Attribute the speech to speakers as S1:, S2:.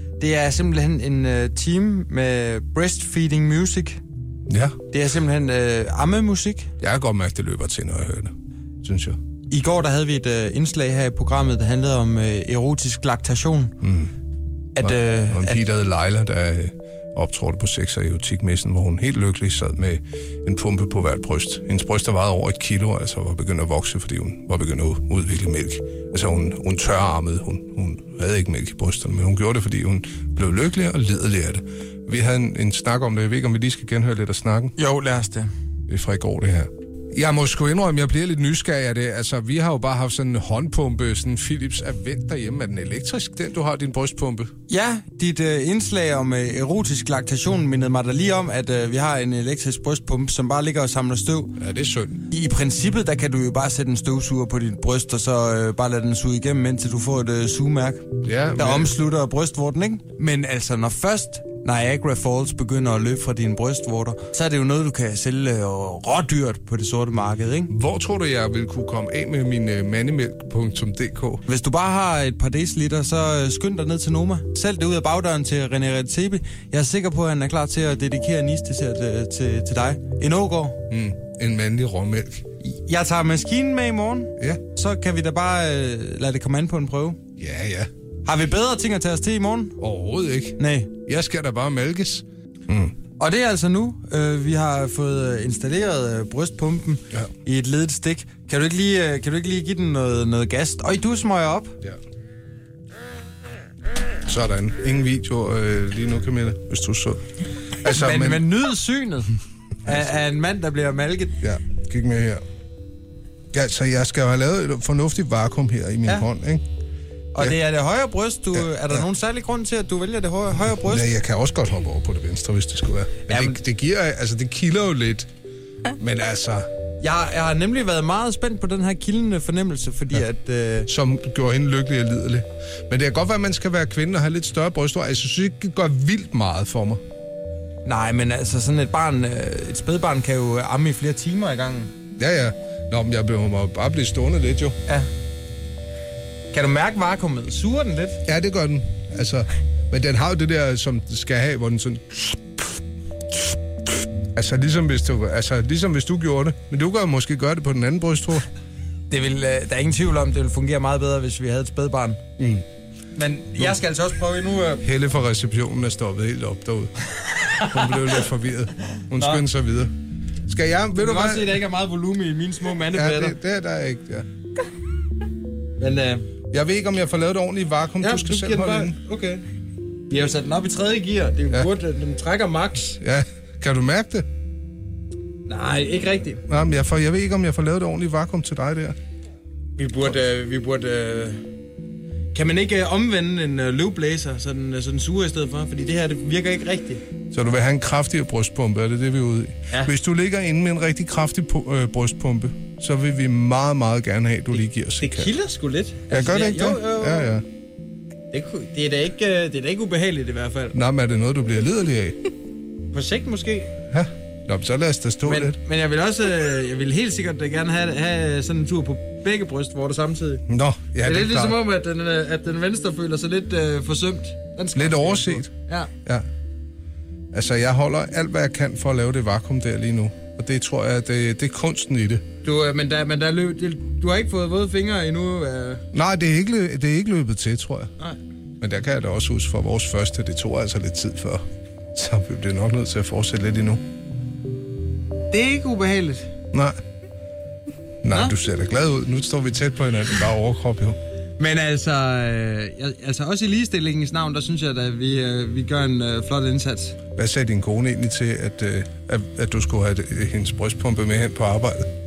S1: Det er simpelthen en øh, time med breastfeeding music.
S2: Ja,
S1: Det er simpelthen øh, ammemusik.
S2: jeg kan godt mærke, det løber til, når jeg hører det, synes jeg.
S1: I går der havde vi et øh, indslag her i programmet, der handlede om øh, erotisk laktation. Mm. At, øh,
S2: Og en
S1: at
S2: pige, der hed Leila, der øh, optrådte på sex- og erotikmessen, hvor hun helt lykkelig sad med en pumpe på hvert bryst. Hendes bryster vejede over et kilo, altså var begyndt at vokse, fordi hun var begyndt at udvikle mælk. Altså hun, hun tørarmede, hun, hun havde ikke mælk i brysterne, men hun gjorde det, fordi hun blev lykkelig og lidelig af det. Vi havde en, en snak om det, jeg ved ikke, om vi lige skal genhøre lidt af snakken.
S1: jo, lad os det.
S2: Det er Øh, fra i går, det her. Jeg må sgu indrømme, jeg bliver lidt nysgerrig af det. Altså, vi har jo bare haft sådan en håndpumpe, sådan en Philips Avent derhjemme. Er den elektrisk, den du har, din brystpumpe?
S1: Ja, dit øh, indslag om øh, erotisk laktation mindede mig da lige om, at øh, vi har en elektrisk brystpumpe, som bare ligger og samler støv.
S2: Ja, det er synd.
S1: I princippet, der kan du jo bare sætte en støvsuger på dit bryst, og så øh, bare lade den suge igennem, indtil du får et øh, sugemærke,
S2: Ja,
S1: der
S2: men-
S1: omslutter brystvorten, ikke? Men altså, når først Niagara Falls begynder at løbe fra dine brystvorter, så er det jo noget, du kan sælge øh, rådyrt på det sorte marked, ikke?
S2: Hvor tror du, jeg vil kunne komme af med min uh, mandemælk.dk?
S1: Hvis du bare har et par deciliter, så øh, skynd dig ned til Noma. Sælg det ud af bagdøren til René Redtepe. Jeg er sikker på, at han er klar til at dedikere en isdessert øh, til, til dig. En ågård.
S2: Mm, en mandlig råmælk.
S1: Jeg tager maskinen med i morgen.
S2: Ja,
S1: Så kan vi da bare øh, lade det komme an på en prøve.
S2: ja, ja.
S1: Har vi bedre ting at tage os til i morgen?
S2: Overhovedet ikke.
S1: Nej.
S2: Jeg skal da bare Hmm. malkes.
S1: Og det er altså nu, øh, vi har fået øh, installeret øh, brystpumpen ja.
S2: Ja.
S1: i et ledet stik. Kan du ikke lige, øh, kan du ikke lige give den noget, noget gas? Øj, du smøger op.
S2: Ja. Sådan. Ingen video øh, lige nu, Camilla, hvis du så. Altså,
S1: Men, men, men nyd synet af, af en mand, der bliver malket.
S2: Ja, kig med her. Ja, så jeg skal jo have lavet et fornuftigt vakuum her i min
S1: Ja.
S2: ja. hånd, ikke?
S1: Og
S2: Ja.
S1: det er det højre bryst. Du,
S2: Ja,
S1: Er der
S2: ja.
S1: nogen særlig grund til, at du vælger det højre, højre bryst?
S2: Ja, jeg kan også godt hoppe over på det venstre, hvis det skulle være. Men
S1: Jamen-
S2: det, det giver, altså det kilder jo lidt. Men altså,
S1: Jeg, jeg har nemlig været meget spændt på den her kildende fornemmelse, fordi ja. at... Øh,
S2: som gjorde hende lykkelig og lidelig. Men det kan godt være, at man skal være kvinde og have lidt større brystvor. Altså, jeg synes ikke, det gør vildt meget for mig.
S1: nej, men altså sådan et barn, øh, et spædbarn kan jo amme i flere timer i gangen.
S2: Ja, ja. Nå, men jeg behøver mig bare blive stående lidt, jo.
S1: Ja. Kan du mærke vakuumet? Suger den lidt?
S2: Ja, det gør den. Altså, men den har jo det der, som den skal have, hvor den sådan... Altså ligesom, hvis du, altså, ligesom hvis du gjorde det. Men du kan jo måske gøre det på den anden brysttur.
S1: Det vil, øh, der er ingen tvivl om, det ville fungere meget bedre, hvis vi havde et spædbarn.
S2: Mm.
S1: Men jeg skal altså også prøve endnu. Øh...
S2: Helle fra receptionen er stoppet helt op derude. Hun blev lidt forvirret. Hun skyndte sig videre. Skal jeg... Ved du
S1: Du kan godt se, at
S2: hvad?
S1: der ikke er meget volumen i mine små
S2: Ja,
S1: mandepletter.
S2: det, det er der ikke, ja.
S1: Men øh,
S2: Jeg ved ikke, om jeg får lavet et ordentligt vakuum.
S1: ja,
S2: du skal selv
S1: giver den
S2: holde
S1: bare-
S2: den.
S1: Okay. Vi har jo sat den op i tredje gear. Det er jo ja.
S2: Ja.
S1: godt, at den trækker max.
S2: Ja, kan du mærke det?
S1: Nej, ikke rigtigt.
S2: Nej, men jeg, får, jeg ved ikke, om jeg får lavet et ordentligt vakuum til dig der.
S1: Vi burde... Øh, vi burde øh... Kan man ikke øh, omvende en øh, løvblæser, så den, øh, så den suger i stedet for? Fordi det her det virker ikke rigtigt.
S2: Så du vil have en kraftigere brystpumpe, er det det, vi er ude i?
S1: Ja.
S2: Hvis du ligger inde med en rigtig kraftig pu- øh, brystpumpe, så vil vi meget, meget gerne have, at du lige giver os
S1: Det
S2: et kald.
S1: kilder sgu lidt.
S2: Ja, gør det
S1: jeg-
S2: ikke
S1: jo,
S2: det?
S1: Jo, jo.
S2: Ja, ja.
S1: Det, kunne- det, er da ikke, øh, det er da ikke ubehageligt i hvert fald.
S2: Nå, men er det noget, du bliver liderlig af?
S1: På sigt måske.
S2: Ja. Nå, men så lad os da stå men... lidt.
S1: Men, men jeg vil også, øh, jeg vil helt sikkert øh, gerne have, have sådan en tur på begge brystvorter samtidig. Ja,
S2: Nå, ja,
S1: det er lidt
S2: klart.
S1: ligesom om, at den, øh, at den venstre føler sig lidt øh, forsømt. Den skal
S2: Lidt
S1: også
S2: overset.
S1: lige på. Ja.
S2: Ja. Altså, jeg holder alt, hvad jeg kan for at lave det vakuum der lige nu. Og det tror jeg, det, det er kunsten i det.
S1: Du, øh, men der, men der løb, det, du har ikke fået våde fingre endnu. Øh,
S2: Nej, det er ikke, lø- det er ikke løbet til, tror jeg.
S1: nej.
S2: Men der kan jeg da også huske for vores første, det tog altså lidt tid før. Så vi bliver nok nødt til at fortsætte lidt endnu.
S1: Det er ikke ubehageligt.
S2: Nej. Nej,
S1: Nå?
S2: du ser da glad ud. Nu står vi tæt på hinanden, bare overkrop jo.
S1: Men altså, øh, jeg- altså også i ligestillingens navn, der synes jeg, at vi, øh, vi gør en øh, flot indsats.
S2: Hvad sagde din kone egentlig til, at, øh, at, at du skulle have øh, hendes brystpumpe med hen på arbejde?